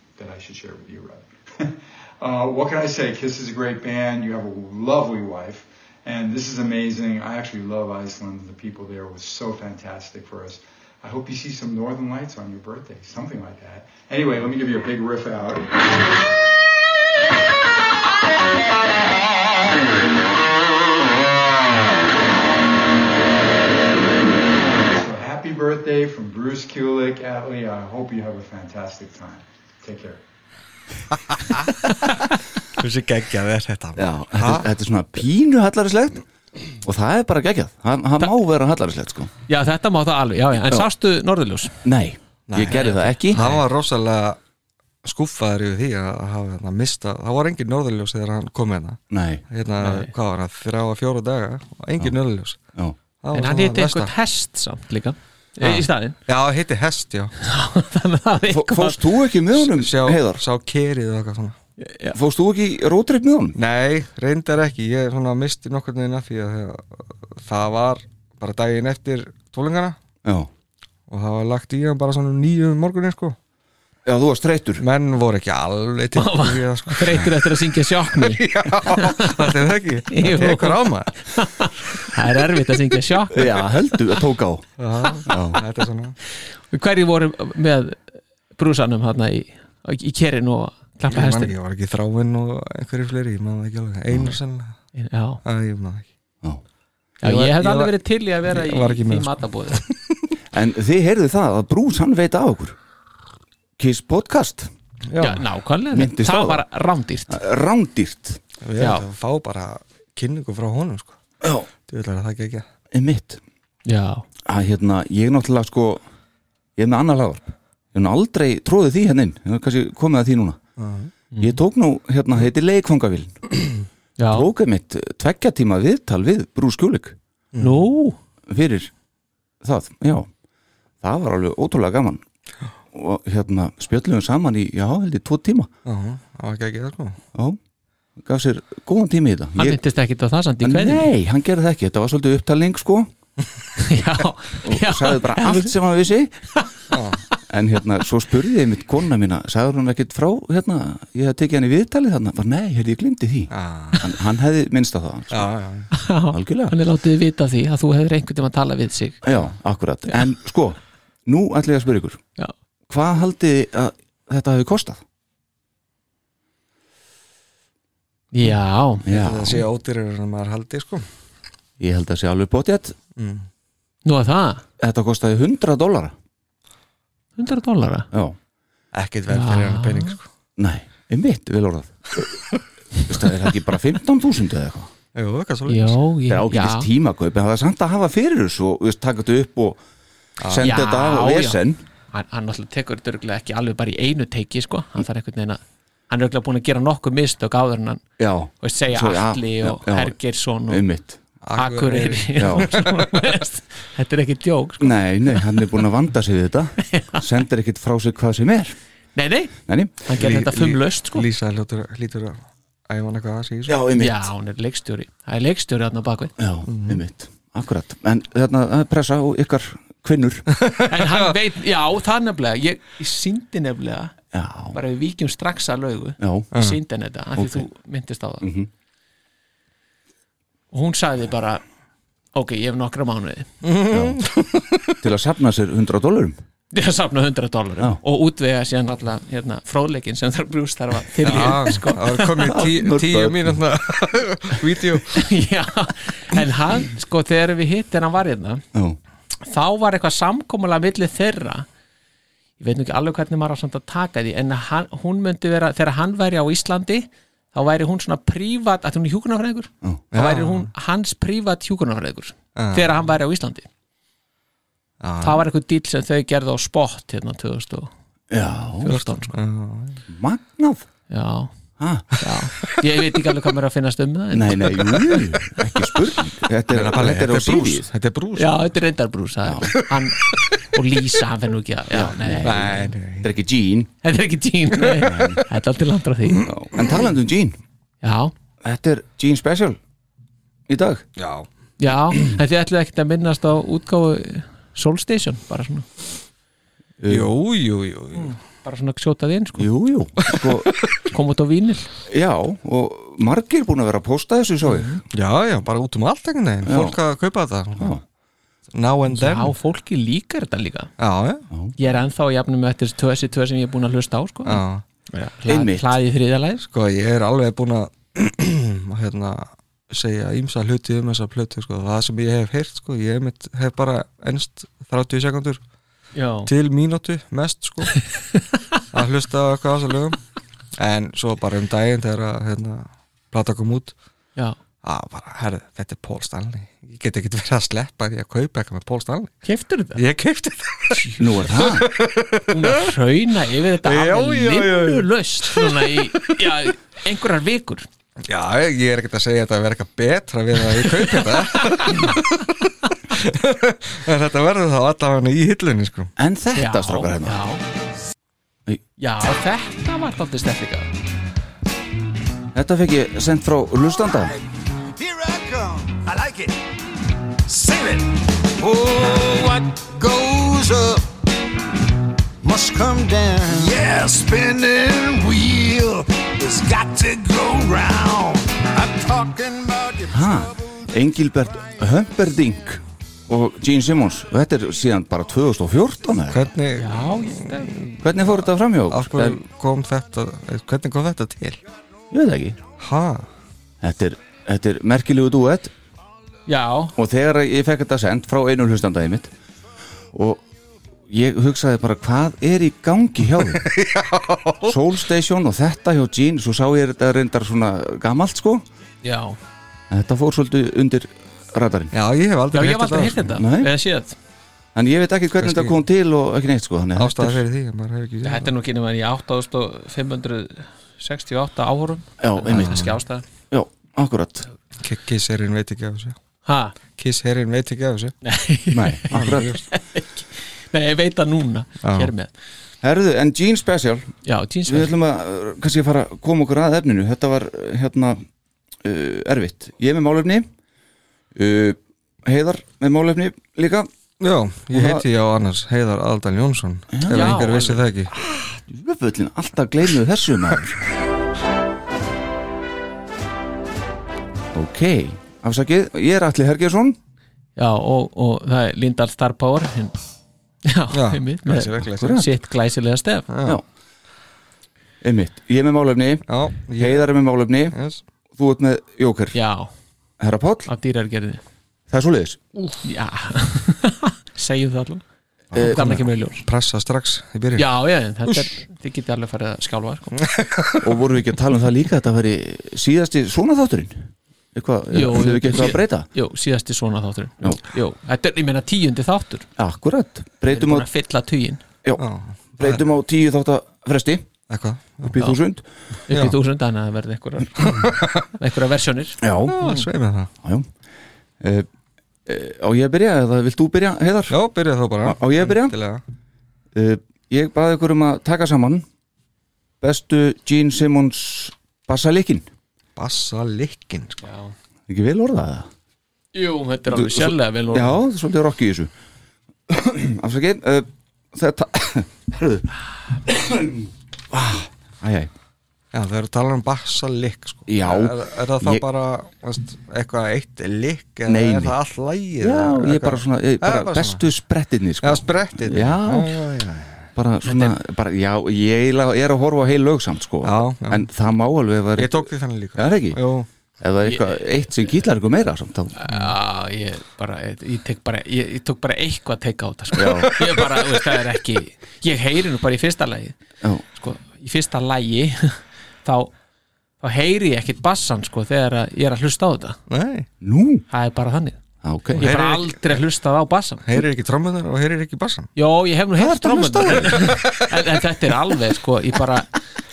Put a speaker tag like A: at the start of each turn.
A: that I should share with you, rather. uh, what can I say? Kiss is a great band. You have a lovely wife. And this is amazing. I actually love Iceland. The people there was so fantastic for us. I hope you see some northern lights on your birthday, something like that. Anyway, let me give you a big riff out. So happy birthday from Bruce Kulick, Atlee. I hope you have a fantastic time. Take care.
B: Hversu geggjað er þetta?
C: Já, þetta, þetta er svona pínu hallarislegt og það er bara geggjað Það, það má vera hallarislegt sko
D: Já, þetta má það alveg, já, já, en sástu Norðurljós
C: Nei, ég gerði það ekki
B: Hann var rosalega skúffaður yfir því að hafa hérna, mista Það var engin norðurljós þegar hann kom hérna
C: Nei,
B: Hérna, hvað var það, þrjá að fjóra daga og engin norðurljós
C: já
B: Það var
D: En hann
B: svona
D: hitti
B: versta.
D: eitthvað hest samt líka
C: Ah.
D: Í staðinn
B: Já, hitti hest, já
D: Þannig að það er
C: Fó-
D: eitthvað
C: Fórst þú ekki með honum,
B: Sjá,
C: Heiðar?
B: sá kerið og eitthvað svona
C: Fórst þú ekki í rótreip með honum?
B: Nei, reyndar ekki, ég svona misti nokkur neina því að þegar- það var bara daginn eftir tólingana
C: Já
B: um og það var lagt í hann bara svona nýju morgunin sko
C: Já, þú varst þreytur
B: menn voru ekki alveg til í það, sko.
D: Þreytur eftir að syngja sjokkni
B: já, þetta er það ekki
D: Jú.
B: það tekur á maður
D: Það er erfitt að syngja sjokk
C: Já, heldur, það tók á
B: já, þetta er svona
D: Hverju voru með brúsanum hérna í, í kerin og
B: ég,
D: klappa
B: man,
D: hestin
B: ekki, ég var ekki þráinn og einhverju fleiri ég maður ekki alveg, einar sennilega
D: Já,
B: Æ, ég maður ekki
D: já
B: Ég var-
D: ég
B: ég
D: hefði
B: var-
D: alveg verið til í að vera
B: Ég
D: í,
B: var ekki með,
D: í
B: sko.
D: matabóði
C: En þið heyrðu það að Brús, hann veit af okkur Kiss podcast
D: Já, nákvæmlega
C: Minntist á
D: Það
C: það.
D: var rándýrt
C: Rándýrt
B: við
D: Já.
B: erum að fá bara kynningu frá honum sko.
C: Já
B: Djöfull er það ekki ekki
C: Mitt
D: Já,
C: að hérna, ég náttúrulega sko ég er með annar lagar ég hef nú aldrei tróði því hérna inn ég hef kannski komið að því núna ég tók nú, hérna, þetta er leikfangavillin
D: já,
C: tókuð mitt tveggja tíma viðtal við Brú Skjúlik
D: nú
C: fyrir það, já það var alveg ótrúlega gaman og hérna, spjöllum við saman í já, held ég, tvo tíma
B: Já, það var ekki ekki það sko
C: já, gaf sér góðan tíma í þetta
D: Hann myndist ekkit á það samt í hverju
C: Nei, hann gerði það ekki, þetta var svolítið upptalning sko
D: Já, já,
C: og sagði bara allt sem hann vissi en hérna, svo spurði ég mitt kona mína sagði hann ekkert frá, hérna ég hef tekið hann í viðtalið þarna, bara nei, hérna ég glimti því
B: Já,
C: hann, hann hefði minnst á það sko.
B: Ah. já, já
C: algjörlega,
D: hann er látið vita af því að þú hefur einhvern tímann talað við sig
C: já, akkurat en sko, nú ætla ég að spyrja ykkur
D: Já,
C: hvað haldið þið að þetta hefði kostað?
D: já,
C: Já,
B: Það sé ódýrir en maður haldi sko
C: ég held að sé alveg bótið
B: mm.
D: nú er það
C: þetta kostaði 100 dólara
D: 100 dólara
C: já,
B: Ekkit vel fyrir
D: Já.
B: hann pening sko
C: nei, einmitt, vel orðað Veistu, það er það ekki bara 15.000 eða eitthvað
B: Jú, eitthvað svo
D: Já, ég,
C: það er
D: já,
C: ágætist tímakaup en það er samt að hafa fyrir þessu og veist, taka þetta upp og senda
D: Já,
C: þetta af og
D: já.
C: vesen
D: hann, hann alltaf tekur þetta örugglega ekki alveg bara í einu teiki sko. hann þarf einhvern veginn að hann er örugglega búin að gera nokkuð mistök áður en hann
C: já, um
D: og segja
C: Svo,
D: Svo,
C: já,
D: Atli
C: já,
D: og
C: já.
D: Hergeirsson og
C: einmitt
D: Akureyri
C: Já.
D: og svona, veist. þetta er ekki djók sko.
C: nei, nei, hann er búin að vanda sig við þetta sendir ekkit frá sig hvað sem er
D: nei, nei,
C: Neini.
D: hann gerir þetta fumlaust sko.
B: Lísa hljótur, hlýtur að æfa eitthvað að segja
C: já, um
B: sko.
C: einmitt
D: já,
C: já.
D: hann er leikstjóri það er leikstjóri hann á bakvið
C: einmitt, akkurat en þarna það er pressa og ykkar kvinnur
D: en hann veit, já, það nefnilega ég, ég síndi nefnilega,
C: já,
D: bara við víkjum strax að laugu
C: já,
D: ég síndi henni þetta, af því þú myndist á það
C: Mhm.
D: og hún sagði bara ok, ég hef nokkra mánuði
C: Mhm. til að safna sér 100 dólarum
D: ég hef safnað
C: Já.
D: 100 dólarum og útvega síðan alla hérna, fróðleikin sem þarf brúst þarf að til
B: Já, sko, það var komið tí,
C: Mörg
B: tíu
C: börn.
B: mínúna Vídeó
D: já, en hann sko þegar við hittir hann var hérna
C: já,
D: þá var eitthvað samkomulega milli þeirra ég veit nú ekki alveg hvernig maður á samt að taka því en hann, hún myndi vera, þegar hann væri á Íslandi þá væri hún svona prívat að hún er hjúkunarfræðingur
C: Já.
D: þá væri hún hans prívat hjúkunarfræðingur þegar hann væri á Íslandi það var eitthvað dýl sem þau gerðu á spott hérna 2014
C: já,
D: sko.
C: magnað
D: já,
C: ha,
D: já. ég veit ekki alveg hvað mér er að finnast um það en-
C: nei, nei, jú, ekki spurning þetta er, þetta er á síðið
B: Þetta er brús
D: já, þetta er reyndar brús það er- hann, og Lísa, hann fennu ekki að já, nei,
B: Nei, nei
C: þetta er ekki Jean
D: þetta er ekki tín nei. þetta er alltaf landra því
C: en talandi um Jean,
D: já,
C: þetta er Jean Special í dag
B: Já,
D: Já, en þið ætlaði ekkert að minnast á útgáfu Soul Station, bara svona
B: jú, jú, jú, jú.
D: bara svona sjótaði inn, sko,
C: jú, jú, sko
D: kom út á vínil
C: Já, og margir búin að vera að posta þessu svo ég
B: Já, já, bara út um allt einhvern veginn
C: Já.
B: Fólk að kaupa þetta Now and then
D: Já, fólki líkar þetta líka
B: Já, já,
D: Ég er ennþá að jafnum með eftir tösi tösi sem ég er búin að hlusta á, sko
B: já.
D: Hla-
C: einmitt.
D: Hlaðið þriðalagi, sko
B: Sko, ég er alveg búin að hérna, segja ímsa hluti um þessa plötu, sko, það sem ég hef heyrt, sko, ég mitt, hef bara ennst 30 sekundur
D: Já,
B: til mínútu mest, sko að hlusta á eitthvað á þessu lögum en svo bara um daginn þegar að hérna, plata kom út
D: já,
B: að bara, herðu, þetta er Paul Stanley ég get ekki verið að sleppa því að kaupa eitthvað með Paul Stanley
D: keftur þetta
B: ég keipti það
C: Nú er það
D: Hún er að hrauna yfir þetta
B: Já, já, já, já.
D: linnulöst svona í, já, einhverjar vikur
B: já, ég er ekkert að segja þetta að vera eitthvað betra við að ég kaupi þetta en þetta verður þá allavega í hillunni, sko
C: En
D: Já,
C: þetta strákar hérna
D: já
C: Nei.
D: Já, þetta var þáttið stefnleika
C: Þetta fekk ég sendt frá hlustanda
E: Here I come. I like it. Sing it. Oh, what goes up must come down. Yeah, spinning wheel has got to go round. I'm talking about your
C: Ha,
E: trouble.
C: Engilbert Humperdinck og Gene Simmons og þetta er síðan bara 2014 eða?
B: Hvernig,
D: Já, ég stend
C: hvernig fór þetta framhjá?
B: af hverju kom þetta eh, hvernig kom þetta
C: ég
B: til?
C: veit það ekki
B: Ha?
C: þetta er, þetta er merkilegu duett
D: Já,
C: og þegar ég fekk þetta sendt frá einu hlustandaði mitt og ég hugsaði bara hvað er í gangi hjá þér Soul Station og þetta hjá Gene svo sá ég þetta reyndar svona gamalt sko
D: já
C: en þetta fór svolítið undir radarinn
B: Já, ég hef
D: Já,
B: aldrei
D: ég hef aldrei heyrt
B: sko.
D: þetta
C: Nei.
D: Eða séð
C: en ég veit ekki hvernig
B: Kannski-
C: þetta kom til og ekki neitt sko þannig að
B: Ástæða
C: þetta er-
B: fyrir því, að maður hefur ekki séð
D: Þetta er nú ekki nema í 8568 áhórum
C: Já, einmitt,
D: Kannski ástæðan
C: já, akkurat
B: K- Kiss herrin veit ekki af þessu
D: Ha,
B: Kiss herrin veit ekki af þessu
C: Nei, akkurat
D: nei, ég veit það núna
B: Já.
D: Hér með
C: Herðu, en Gene Special
D: Já, jeans
C: Við ætlum að uh, kannski fara að koma okkur að efninu Þetta var uh, hérna uh, erfitt Ég er með málefni uh, Heiðar með málefni líka
B: Já, ég heiti já annars Heiðar Aldal Jónsson Ef
D: Já,
B: einhver vissi það ekki
C: Jöfullin, alltaf gleymuðu þessu maður Ok, afsakið Ég er Atli Hergjesson
D: Já, og, og það er Lindahl Star Power hinn. Já,
B: Já,
D: einmitt
B: glæsilegt,
D: með
B: glæsilegt.
D: sitt glæsilega stef
C: Já, einmitt Ég er með málefni,
B: Já, ég
C: Heiðar er með málefni
B: yes.
C: Þú ert með Jóker,
D: Já,
C: herra Páll
D: af dýrargerði
C: Það er svoleiðis
D: Já, segjum það allan Það
C: Eh,
D: er ekki með ljós
B: Pressa strax í byrjun
D: Já, já, en þetta er, þið getið alveg farið að skjálfa sko.
C: Og vorum við ekki að tala um það líka að Þetta veri síðasti svona þátturinn Eitthvað,
D: Jú,
C: þau ekki eitthvað
D: sí-
C: að breyta
D: Jú, síðasti svona þáttur
C: Já.
D: Jú, þetta er, ég meina, tíundi þáttur
C: Akkurat,
D: Við erum
C: breytum á,
D: búin að fylla tíin
C: já,
B: Já,
C: breytum á tíu þátt fresti
B: eitthvað
C: upp í þúsund
D: upp í
B: Já.
D: þúsund, þannig að það verði einhverjar einhverjar versjónir
C: Já,
B: Já,
D: Mm.
B: svei með það
C: já Eh, eh, Á ég að byrja, eða vilt þú byrja, Heiðar?
B: Já, byrja þá bara
C: Á á ég að byrja?
B: Endilega.
C: Eh, Ég baði ykkur um að taka saman bestu Gene Simmons bassalikkin
B: Bassa likkin sko.
C: Ekki vel orðað það?
D: Jú, þetta er alveg sérlega vel
C: Já, það er svolítið rokk í þessu Afsakið uh, Þetta Hörðu Ah, Æ, æ,
B: Já, þau eru að tala um bassa lik sko.
C: Já.
B: er, er það það
C: Ég-
B: bara veist, eitthvað eitt lik eða
C: Nei,
B: er
C: nei.
B: það allt lægið
C: já, ég bara svona ég, bara
B: bara svona.
C: Bestu sprettinni
B: Já,
C: sko.
B: sprettið
C: Já.
B: já, já.
C: bara svona, bara, já, ég eiginlega er að horfa á heil lögsamt sko
B: Já, já.
C: en það má alveg vera,
B: Ég tók því þannig líka
C: Já, er það ekki?
B: Jú,
C: ef það er eitthvað eitt sem kýtlar ykkur meira samt, þá,
D: Já, ég bara, ég, ég, tek bara ég, ég tók bara eitthvað að teka á þetta sko. ég bara, þú veist, það er ekki ég heyri nú bara í fyrsta lagi
C: já,
D: sko, í fyrsta lagi þá, þá heyri ég ekkit bassan sko, þegar að ég er að hlusta á þetta
B: nei
C: nú,
D: það er bara þannig
C: já, ok
D: ég hef
B: Heyrir
D: bara
B: ekki-
D: aldrei hlustað á bassan
B: Heyrir ekki trommunar og heyrir ekki bassan
D: Jó, ég hef nú heyrt
C: ertu að hlusta á?
D: trómmunar en, en þetta er alveg, sko, ég bara